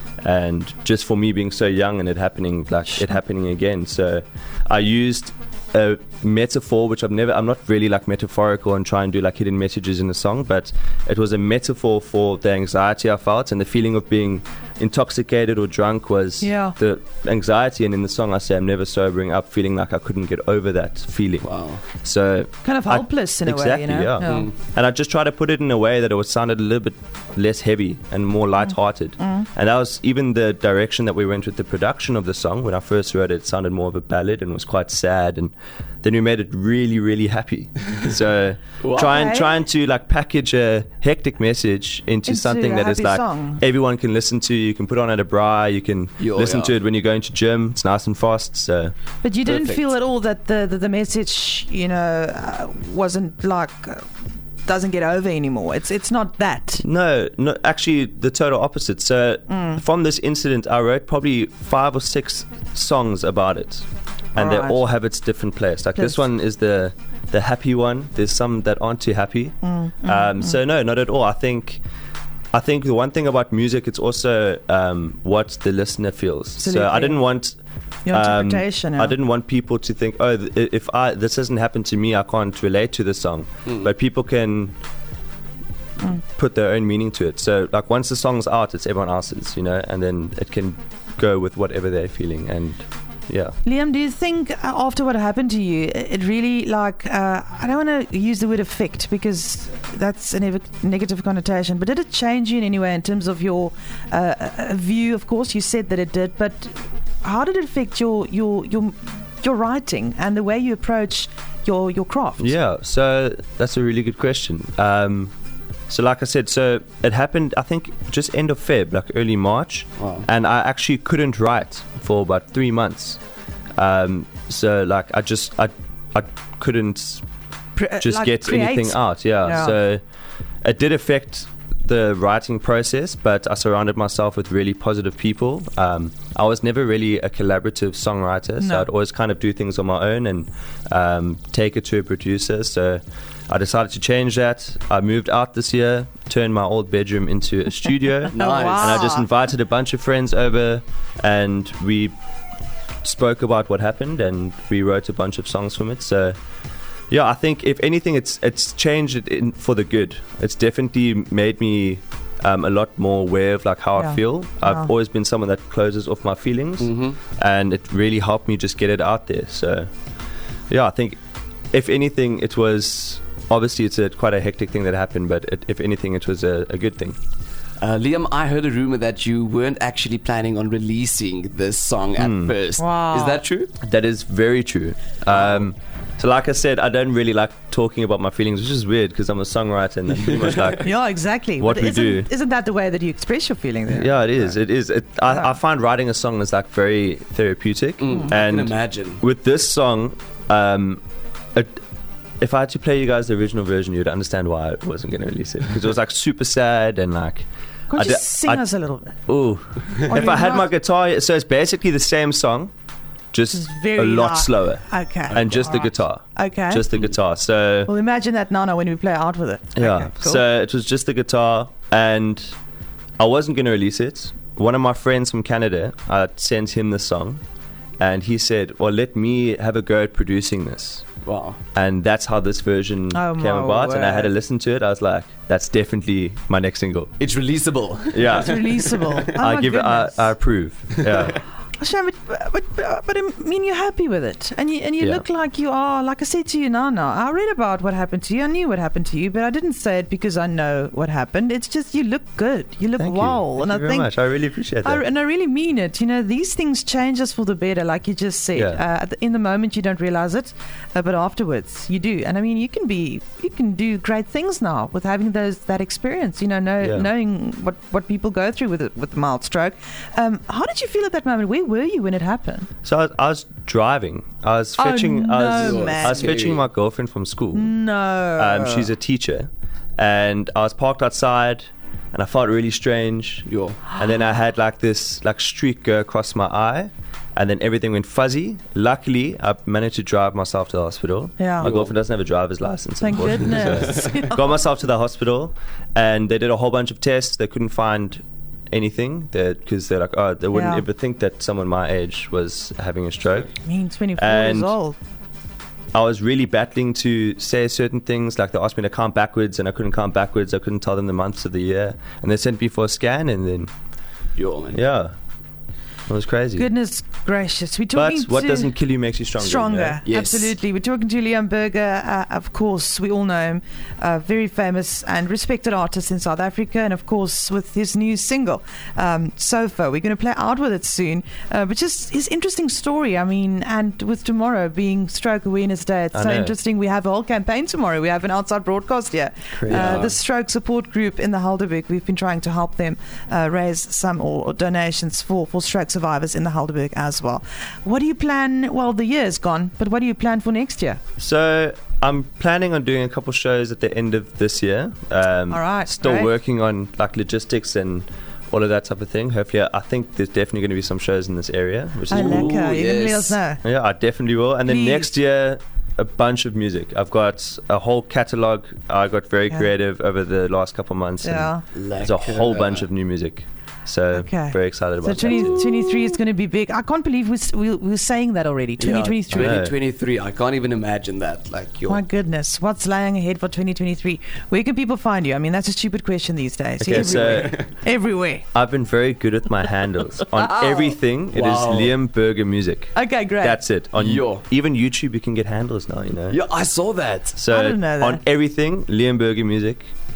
And just for me being so young and it happening like it happening again. So I used a metaphor which I've never I'm not really like metaphorical and try and do like hidden messages in a song but it was a metaphor for the anxiety I felt and the feeling of being intoxicated or drunk was Yeah. the anxiety and in the song I say I'm never sobering up feeling like I couldn't get over that feeling Wow. so Kind of I- helpless in exactly, a way, you know? yeah. Mm. and I just tried to put it in a way that it was sounded a little bit less heavy and Mm. more light-hearted. And that was even the direction that we went with the production of the song. When I first wrote it, it sounded more of a ballad and was quite sad. And then we made it really, really happy. so trying Okay. trying to like package a hectic message into, Into something a that is happy like song. everyone can listen to. You can put on at a bra. You can Yeah, listen yeah. to it when you're going to gym. It's nice and fast. So But you didn't Perfect. feel at all that the, the, the message, you know, uh, wasn't like, uh, doesn't get over anymore. It's, it's not that. No, no, actually, the total opposite. So, from this incident, I wrote probably five or six songs about it, and Alright. they all have its different place. Like Place. this one is the the happy one. There's some that aren't too happy. um, so no, not at all. I think. I think the one thing about music, it's also um, what the listener feels. So I Absolutely. didn't want Your um, interpretation. I yeah. didn't want people to think, oh, th- i- if I this hasn't happened to me, I can't relate to this song. But people can Hmm. put their own meaning to it. So, like, once the song's out, it's everyone else's, you know, and then it can go with whatever they're feeling. And Yeah. Liam, do you think uh, after what happened to you, i- it really like uh, I don't want to use the word affect because that's a nev- negative connotation, but did it change you in any way in terms of your uh, uh, view? Of course, you said that it did, but how did it affect your your your your writing and the way you approach your your craft? Yeah, so that's a really good question. Um, so, like I said, so it happened, I think, just end of Feb, like early March, Wow. and I actually couldn't write for about three months. Um, so, like, I just I I couldn't Pre- uh, just like get create. anything out. Yeah. Yeah. So it did affect the writing process, but I surrounded myself with really positive people. Um, I was never really a collaborative songwriter, so No. I'd always kind of do things on my own and um, take it to a producer. So I decided to change that. I moved out this year, turned my old bedroom into a studio. Oh, Nice. wow. And I just invited a bunch of friends over, and we spoke about what happened, and we wrote a bunch of songs from it. So, yeah, I think if anything, it's it's changed it in, for the good. It's definitely made me um, a lot more aware of like how Yeah. I feel. Wow. I've always been someone that closes off my feelings, Mhm. and it really helped me just get it out there. So, yeah, I think if anything, it was. Obviously, it's a quite a hectic thing that happened, but it, if anything, it was a, a good thing. Uh, Liam, I heard a rumor that you weren't actually planning on releasing this song at Mm. first. Wow. Is that true? That is very true. Um, so, like I said, I don't really like talking about my feelings, which is weird because I'm a songwriter and I'm pretty much like, Yeah, exactly. What But we isn't, do. Isn't that the way that you express your feeling? There? yeah, it is. It is. It, I, I find writing a song is like very therapeutic. Mm. Mm. I can and imagine. with this song, um, it, if I had to play you guys the original version, you'd understand why I wasn't going to release it because it was like super sad and like. Could I you di- sing I- us a little bit? Ooh. Or if you I had my not? guitar, so it's basically the same song, just Just very a lot loud. slower. Okay. And just the Alright. guitar. Okay. Just the guitar. So. Well, imagine that Nana when we play out with it. Yeah. Okay, cool. So it was just the guitar, and I wasn't going to release it. One of my friends from Canada, I sent him the song, and he said, "Well, let me have a go at producing this." Wow. And that's how this version Oh, came my about. And I had a word. listen to it. I was like, "That's definitely my next single." It's releasable. Yeah. it's releasable. Oh I my give goodness. it. I, I approve. Yeah. Shame, but, but, but, but I mean, you're happy with it. And you, and you Yeah. look like you are. Like I said to you, Nana, I read about what happened to you. I knew what happened to you, but I didn't say it because I know what happened. It's just you look good. You look Thank well. you. And Thank I you very think. much. I really appreciate I, that. and I really mean it. You know, these things change us for the better, like you just said. Yeah. Uh, at the, in the moment, you don't realize it, uh, but afterwards, you do. And I mean, you can be, you can do great things now with having those that experience. You know, know Yeah. knowing what what people go through with it, with the mild stroke. Um, how did you feel at that moment? Where were you when it happened? so I was, I was driving. I was Oh, fetching. I was, no, Mm. I was man. fetching my girlfriend from school. No. Um, she's a teacher, and I was parked outside, and I felt really strange. Yo. And then I had like this like streak go across my eye, and then everything went fuzzy. Luckily, I managed to drive myself to the hospital. Yeah. My girlfriend doesn't have a driver's license. Thank unfortunately, so- goodness. Got myself to the hospital, and they did a whole bunch of tests. They couldn't find anything because they're like, oh, they wouldn't Yeah. ever think that someone my age was having a stroke. I mean, 24 years And- old. I was really battling to say certain things. Like they asked me to count backwards, and I couldn't count backwards. I couldn't tell them the months of the year, and they sent me for a scan, and then Yo, man. yeah, it was crazy. Goodness gracious. We're but talking what to- doesn't kill you makes you stronger. you know? Yes. absolutely. We're talking to Liam Berger, uh, of course, we all know him, uh, very famous and respected artist in South Africa, and of course, with his new single, um, Sofa. We're going to play out with it soon, uh, but just his interesting story. I mean, and with tomorrow being Stroke Awareness Day, it's I so know. interesting. We have a whole campaign tomorrow, we have an outside broadcast here. Uh, Yeah. the stroke support group in the Helderberg, we've been trying to help them uh, raise some or, or donations for, for stroke survivors in the Helderberg as well. What do you plan? Well, the year is gone, but what do you plan for next year? So I'm planning on doing a couple shows at the end of this year. Um, All right, Still great. working on like logistics and all of that type of thing. Hopefully, I think there's definitely going to be some shows in this area, which is I Ooh, like her. You can let yes. us know. Yeah, I definitely will. And then Please. next year, a bunch of music. I've got a whole catalog. I got very Yeah. creative over the last couple months. and Yeah. There's a whole bunch of new music. So Okay. very excited So about that. 2023 is going to be big. I can't believe we're, s- we're, we're saying that already. 2023. I know. 2023. I can't even imagine that. Like your My goodness, what's lying ahead for 2023? Where can people find you? I mean, that's a stupid question these days. Okay, so everywhere. I've been very good with my handles on everything. It is Wow. Liam Berger music. Okay, great. That's it. On Yo. even YouTube, you can get handles now. You know. Yeah, I saw that. So I didn't know on that. everything, Liam Berger music.